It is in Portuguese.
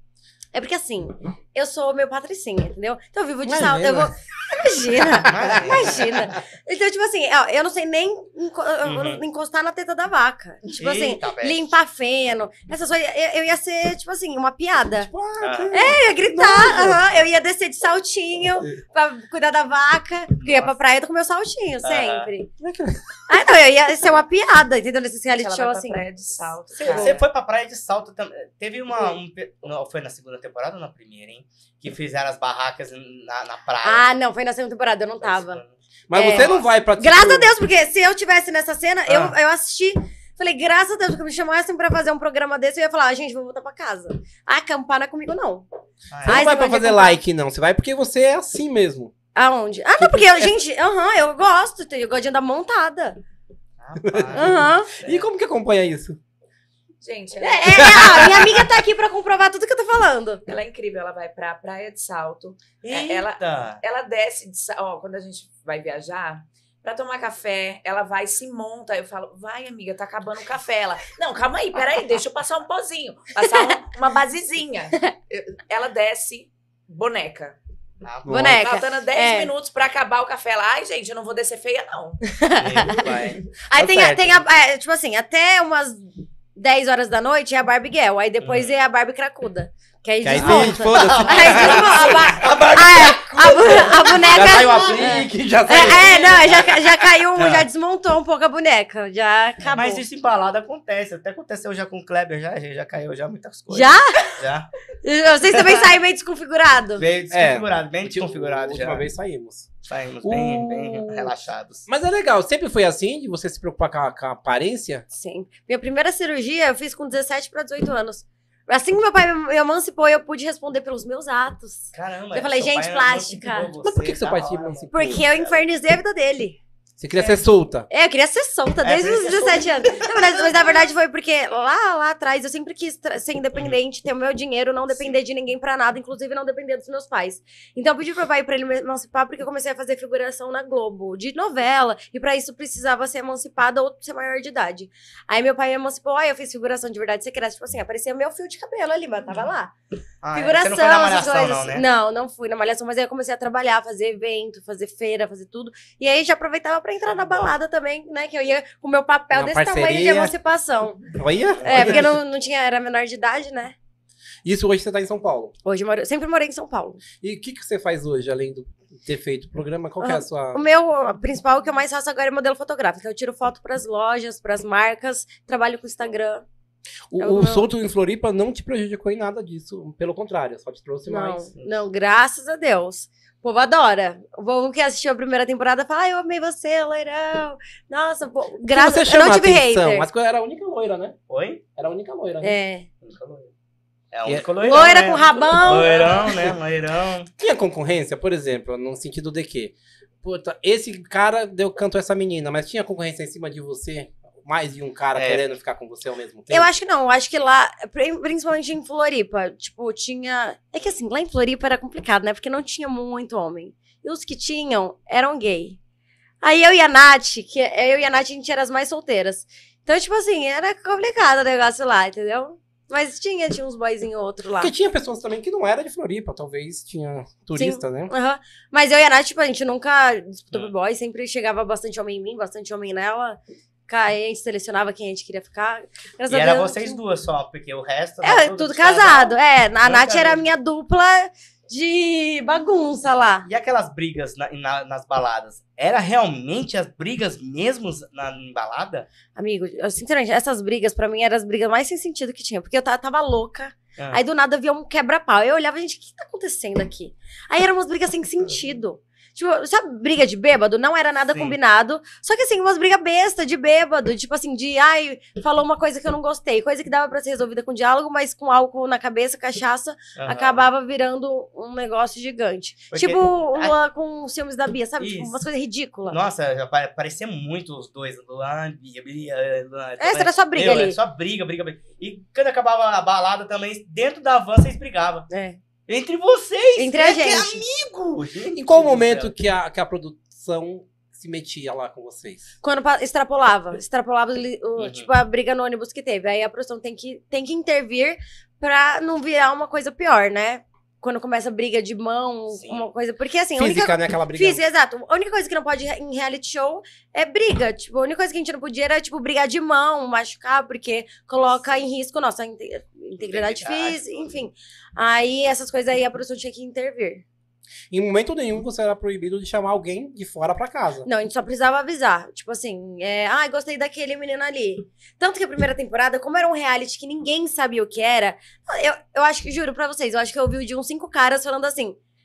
É porque assim, eu sou meu patricinha, entendeu? Então eu vivo de salto. Eu vou. Imagina! Imagina. Então, tipo assim, ó, eu não sei nem enco- eu não- Uhum. encostar na teta da vaca. Tipo assim, Eita, peste. limpar feno. Essas coisas. Eu, eu ia ser, tipo assim, uma piada. Tipo, ah, Ah. que- Eu ia gritar, aham, eu ia descer de saltinho pra cuidar da vaca. Porque eu É. ia pra Nossa. é praia com meu saltinho, Aham. sempre. Ah, não, eu ia ser uma piada, entendeu? Nesse reality Ela show, vai pra assim. praia é de né? salto, Você cara. você foi pra praia de salto também. Teve uma. Hum. um pe- não, foi na segunda temporada ou na primeira, hein? Que fizeram as barracas na, na praia. Ah, não, foi na segunda temporada, eu não tava. tá. Mas É. você não vai pra. Graças tipo, a Deus, porque se eu tivesse nessa cena, eu, Ah. eu assisti. Falei, graças a Deus, porque me chamassem pra fazer um programa desse, eu ia falar, ah, gente, vou voltar pra casa. Acampar não é comigo, não. Ah, é? Você Ai, não vai você pra vai fazer ter- like, não. Você vai porque você é assim mesmo. Aonde? Ah, Tipo não, porque, eu, gente, aham, eu gosto, eu gosto de andar montada. Rapaz. É. Aham. E como que acompanha isso? Gente, É, ela, é, é, ó, minha amiga tá aqui pra comprovar tudo que eu tô falando. ela é incrível. Ela vai pra praia de salto. é? Eita. Tá Ela desce de salto. Ó, quando a gente vai viajar, pra tomar café, ela vai, se monta. Eu falo, vai, amiga, tá acabando o café. Ela, não, calma aí, peraí, deixa eu passar um pozinho. Passar um- uma basezinha. Eu- Ela desce boneca. Na boa. Boneca. Faltando 10 é. minutos pra acabar o café. Ela, ai, gente, eu não vou descer feia, não. Eita, pai. Aí Tá tem, a, certo. tem a- é, tipo assim, até umas 10 horas da noite é a Barbie Girl. Aí depois é a Barbie Cracuda. Que aí Uhum. Que aí desmonta. tem, foda-se. Aí desmonta. A ba- A barba Ah, é. A, bu- a boneca. já saiu a aplique, já saiu. É, é, não, já, ca- já caiu, já desmontou um pouco a boneca. Já acabou. Mas isso em balada acontece. Até aconteceu já com o Kleber, já, já, já caiu já muitas coisas. Já? É, Já. Vocês também saem meio desconfigurado. Bem desconfigurado, bem desconfigurado Configurado já. vez saímos. Saímos bem, Uh. bem relaxados. Mas é legal, sempre foi assim, de você se preocupar com a, com a aparência? Sim. Minha primeira cirurgia eu fiz com 17 para 18 anos. Assim que meu pai me emancipou, eu pude responder pelos meus atos. Caramba. Eu falei, seu gente, pai plástica. incentivou Mas por você, tá que, que seu da pai te hora, mano. emancipou? Porque eu infernizei a vida dele. Você queria ser solta. É, eu queria ser solta É, desde por os isso que é 17 anos. Não, mas, mas na verdade foi porque lá, lá atrás eu sempre quis tra- ser independente, ter o meu dinheiro, não depender de ninguém pra nada, inclusive não depender dos meus pais. Então eu pedi pro pai pra ele me emancipar porque eu comecei a fazer figuração na Globo, de novela, e pra isso precisava ser emancipada ou ser maior de idade. Aí meu pai me emancipou, aí eu fiz figuração de verdade secreta, tipo assim, aparecia meu fio de cabelo ali, mas tava lá. Ah, é, Você Figuração, não foi na essas malhação, coisas. não, né? não, não fui na malhação, mas aí eu comecei a trabalhar, fazer evento, fazer feira, fazer tudo. E aí já aproveitava pra entrar na balada também, né? Que eu ia com o meu papel Na desse tamanho de parceria. emancipação. Olha. É, porque não, não tinha, era menor de idade, né? Isso hoje você tá em São Paulo. Hoje eu moro- sempre morei em São Paulo. E o que, que você faz hoje, além do ter feito o programa? Qual que é a sua... O meu principal, o que eu mais faço agora é modelo fotográfico. Eu tiro foto pras lojas, pras marcas, trabalho com Instagram. O, é o o meu- solto em Floripa não te prejudicou em nada disso. Pelo contrário, só te trouxe Não, mais. não, graças a Deus. O povo adora. O povo que assistiu a primeira temporada fala, ai, eu amei você, loirão. Nossa, pô, graças você a Deus. Eu chama não a tive atenção, hater. mas que era a única loira, né? Oi? Era a única loira, né? É. É E é- um coloirão, Loira né? com rabão. Loirão, né? Loirão. Tinha concorrência, por exemplo, no sentido de que, puta, esse cara deu canto a essa menina, mas tinha concorrência em cima de você? Mais de um cara É. querendo ficar com você ao mesmo tempo? Eu acho que não, eu acho que lá, pri- principalmente em Floripa, tipo, tinha. É que assim, lá em Floripa era complicado, né? Porque não tinha muito homem. E os que tinham eram gay. Aí eu e a Nath, que eu e a Nath, a gente era as mais solteiras. Então, tipo assim, era complicado o negócio lá, entendeu? Mas tinha, tinha uns boyzinhos outro lá. Porque tinha pessoas também que não era de Floripa, talvez tinha turista, né? Aham. Mas eu e a Nath, tipo, a gente nunca disputou É. boy, sempre chegava bastante homem em mim, bastante homem nela. Ca- A gente selecionava quem a gente queria ficar. Graças E a era Deus, vocês duas só, porque o resto... É, tudo, casado. É, a Nath era a casado. minha dupla de bagunça lá. E aquelas brigas na- na- nas baladas? Era realmente as brigas mesmo na, em balada? Amigo, eu, sinceramente, essas brigas pra mim eram as brigas mais sem sentido que tinha, porque eu ta- tava, louca. Ah. Aí do nada eu via um quebra-pau. Eu olhava, gente, o que tá acontecendo aqui? Aí eram umas brigas sem sentido. Tipo, sabe, briga de bêbado? Não era nada Sim. combinado. Só que assim, umas brigas besta de bêbado. Tipo assim, de ai, falou uma coisa que eu não gostei. Coisa que dava pra ser resolvida com diálogo, mas com álcool na cabeça, cachaça, Aham. acabava virando um negócio gigante. Porque- Tipo o Luan com os filmes da Bia, sabe? Tipo, Isso. umas coisas ridículas. Nossa, já pare- parecia muito os dois. Luan, Bia, Bia, Luan. Essa era só briga Meu, ali. é Só briga, briga, briga. E quando acabava a balada também, dentro da van vocês brigavam. É. Entre vocês! Entre a né? Que gente. amigo! Gente Em qual do momento céu. que a, que a produção se metia lá com vocês? Quando pa- extrapolava, extrapolava li- o- Uhum. tipo a briga no ônibus que teve. Aí a produção tem que, tem que intervir pra não virar uma coisa pior, né? Quando começa a briga de mão, Sim. uma coisa. Porque assim, a única Física, né? Aquela briga. Fiz, exato. A única coisa que não pode em reality show é briga. Tipo, a única coisa que a gente não podia era, tipo, brigar de mão, machucar, porque coloca em risco nossa inte- integridade Integridade, física, tudo. enfim. Aí essas coisas aí a produção tinha que intervir. Em momento nenhum você era proibido de chamar alguém de fora pra casa. Não, a gente só precisava avisar. Tipo assim, é, ai, gostei daquele menino ali. Tanto que a primeira temporada, como era um reality que ninguém sabia o que era, eu, eu acho que, juro pra vocês, eu acho que eu ouvi de uns cinco caras falando assim: